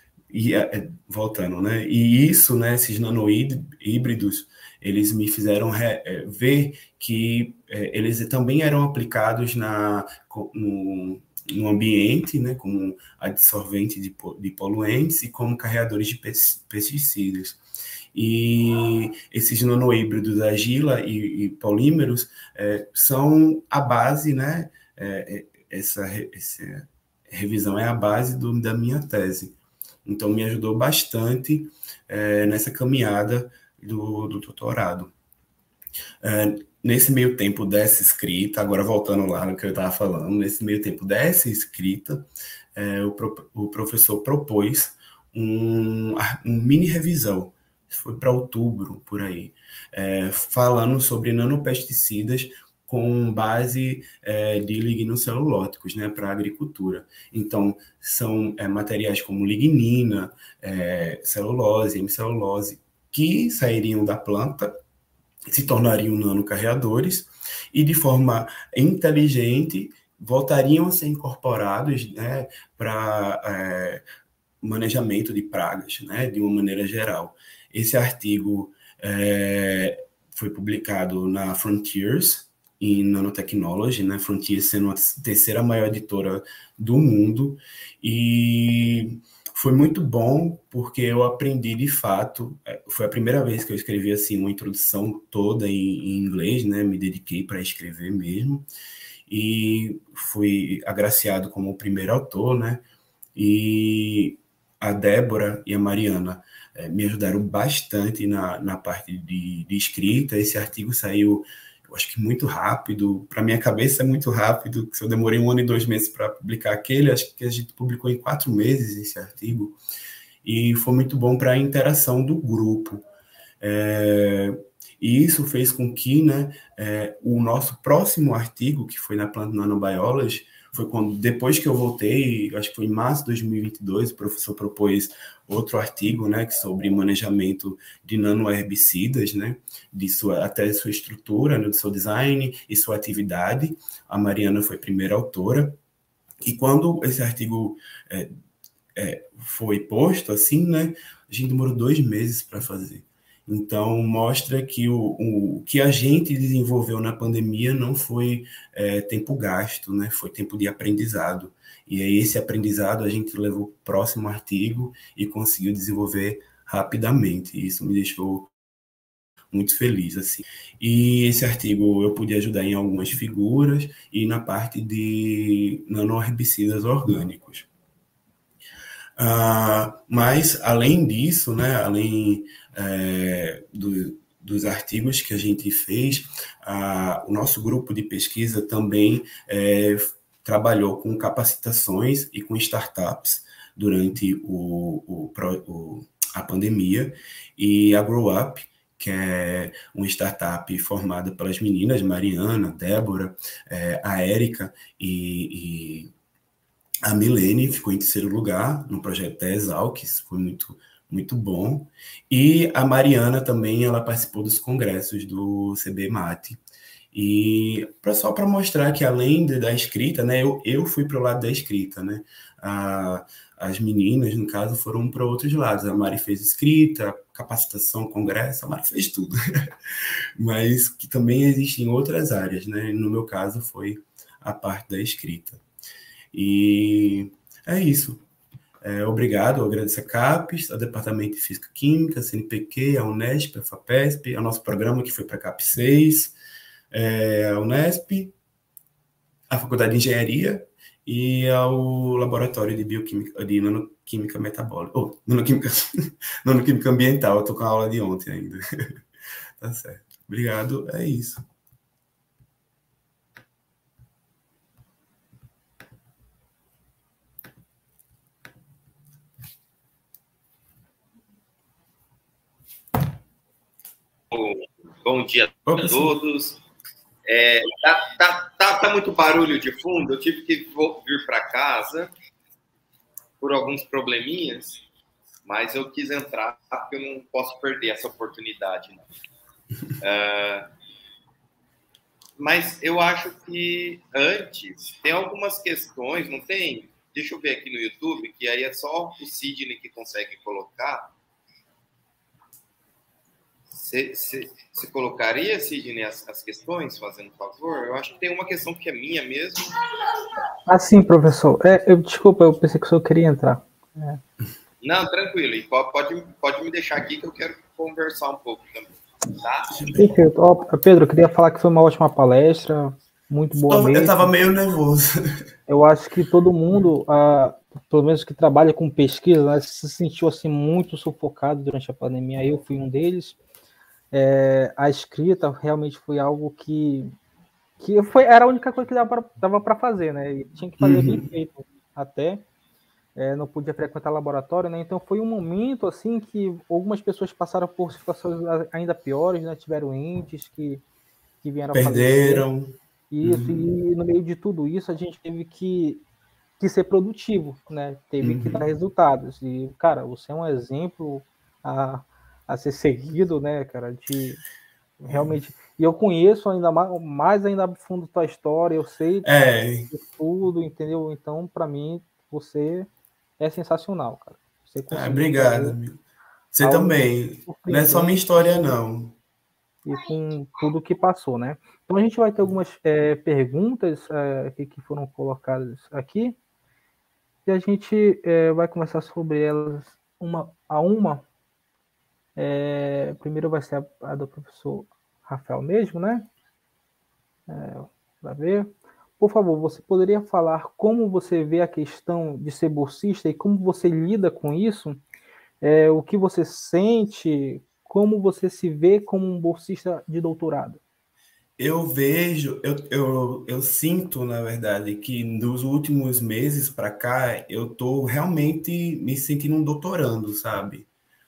E, é, voltando, né? E isso, né, esses nanohíbridos, eles me fizeram ver que eles também eram aplicados na, no, no ambiente, né, como adsorvente de, de poluentes e como carreadores de pesticidas. E esses nanohíbridos Agila e, e polímeros é, são a base, né? É, essa, essa, revisão é a base do, da minha tese. Então, me ajudou bastante é, nessa caminhada do, do doutorado. É, nesse meio tempo dessa escrita, agora voltando lá no que eu estava falando, nesse meio tempo dessa escrita, é, o, pro, o professor propôs um, um mini revisão foi para outubro, por aí, é, falando sobre nanopesticidas com base é, de lignocelulóticos né, para a agricultura. Então, são é, materiais como lignina, é, celulose, hemicelulose, que sairiam da planta, se tornariam nanocarreadores e, de forma inteligente, voltariam a ser incorporados né, para é, manejamento de pragas, né, de uma maneira geral. Esse artigo é, foi publicado na Frontiers, em Nanotechnology, né? Frontiers sendo a terceira maior editora do mundo, e foi muito bom porque eu aprendi de fato. É, foi a primeira vez que eu escrevi assim uma introdução toda em, em inglês, né? Me dediquei para escrever mesmo e fui agraciado como o primeiro autor, né? E a Débora e a Mariana é, me ajudaram bastante na, na parte de, de escrita. Esse artigo saiu acho que muito rápido, para minha cabeça é muito rápido, se eu demorei um ano e dois meses para publicar aquele, acho que a gente publicou em quatro meses esse artigo, e foi muito bom para a interação do grupo. É, e isso fez com que né, é, o nosso próximo artigo, que foi na Plant Nanobiology, foi quando, depois que eu voltei, acho que foi em março de 2022, o professor propôs outro artigo, né, sobre manejamento de nanoherbicidas, né, de sua, até sua estrutura, né, do seu design e sua atividade. A Mariana foi a primeira autora. E quando esse artigo é, é, foi posto, assim, né, a gente demorou dois meses para fazer. Então, mostra que o, o, que a gente desenvolveu na pandemia não foi é, tempo gasto, né? foi tempo de aprendizado. E aí, esse aprendizado a gente levou para o próximo artigo e conseguiu desenvolver rapidamente. Isso me deixou muito feliz assim. E esse artigo eu pude ajudar em algumas figuras e na parte de nanoherbicidas orgânicos. Uh, mas além disso, né, além é, do, dos artigos que a gente fez, a, o nosso grupo de pesquisa também é, trabalhou com capacitações e com startups durante o, o, o, a pandemia, e a Grow Up, que é uma startup formada pelas meninas Mariana, Débora, é, a Érica e, e, a Milene, ficou em terceiro lugar no projeto da Exal, que foi muito muito bom. E a Mariana também, ela participou dos congressos do CB Mate. E só para mostrar que além da escrita, né, eu, eu fui para o lado da escrita, né? A, as meninas, no caso, foram para outros lados. A Mari fez escrita, capacitação, congresso, a Mari fez tudo. Mas que também existem outras áreas, né? No meu caso, foi a parte da escrita. E é isso. É, obrigado, eu agradeço a CAPES, ao Departamento de Física Química, a CNPq, a Unesp, a FAPESP, ao nosso programa que foi para a CAP 6, é, a Unesp, a Faculdade de Engenharia e ao Laboratório de Bioquímica, de Nanoquímica Metabólica, ou oh, nanoquímica, nanoquímica Ambiental, eu estou com a aula de ontem ainda. tá certo. Obrigado, é isso. Bom dia a todos. É, tá, tá, tá, tá, muito barulho de fundo. Eu tive que vir para casa por alguns probleminhas, mas eu quis entrar porque eu não posso perder essa oportunidade. Uh, mas eu acho que antes tem algumas questões, não tem? Deixa eu ver aqui no YouTube, que aí é só o Sidney que consegue colocar. Você colocaria, Sidney, as, as, questões, fazendo favor? Eu acho que tem uma questão que é minha mesmo. Ah, sim, professor. É, eu, desculpa, eu pensei que o senhor queria entrar. É. Não, tranquilo. E pode, pode me deixar aqui que eu quero conversar um pouco também. Tá? Perfeito. Oh, Pedro, eu queria falar que foi uma ótima palestra, muito boa. Eu estava meio nervoso. Eu acho que todo mundo, ah, pelo menos que trabalha com pesquisa, né, se sentiu assim muito sufocado durante a pandemia. Eu fui um deles é, a escrita realmente foi algo que, que foi, era a única coisa que dava para fazer, né? E tinha que fazer uhum. bem feito até. É, não podia frequentar laboratório, né? Então foi um momento assim que algumas pessoas passaram por situações ainda piores, né? Tiveram entes que, que vieram perderam. Isso, uhum. e no meio de tudo isso a gente teve que, que ser produtivo, né? Teve uhum. que dar resultados. E, cara, você é um exemplo a, a ser seguido, né, cara? De realmente. E eu conheço ainda mais, mais ainda a fundo tua história, eu sei é. tudo, entendeu? Então, para mim, você é sensacional, cara. Você ah, obrigado, amigo. Você também. Não é só minha história, não. E com tudo que passou, né? Então a gente vai ter algumas é, perguntas é, que foram colocadas aqui. E a gente é, vai conversar sobre elas uma a uma. É, primeiro vai ser a, a, do professor Rafael mesmo, né? É, vai ver. Por favor, você poderia falar como você vê a questão de ser bolsista e como você lida com isso? É, o que você sente? Como você se vê como um bolsista de doutorado? Eu vejo, eu, eu, eu sinto, na verdade, que nos últimos meses para cá, eu estou realmente me sentindo um doutorando, sabe?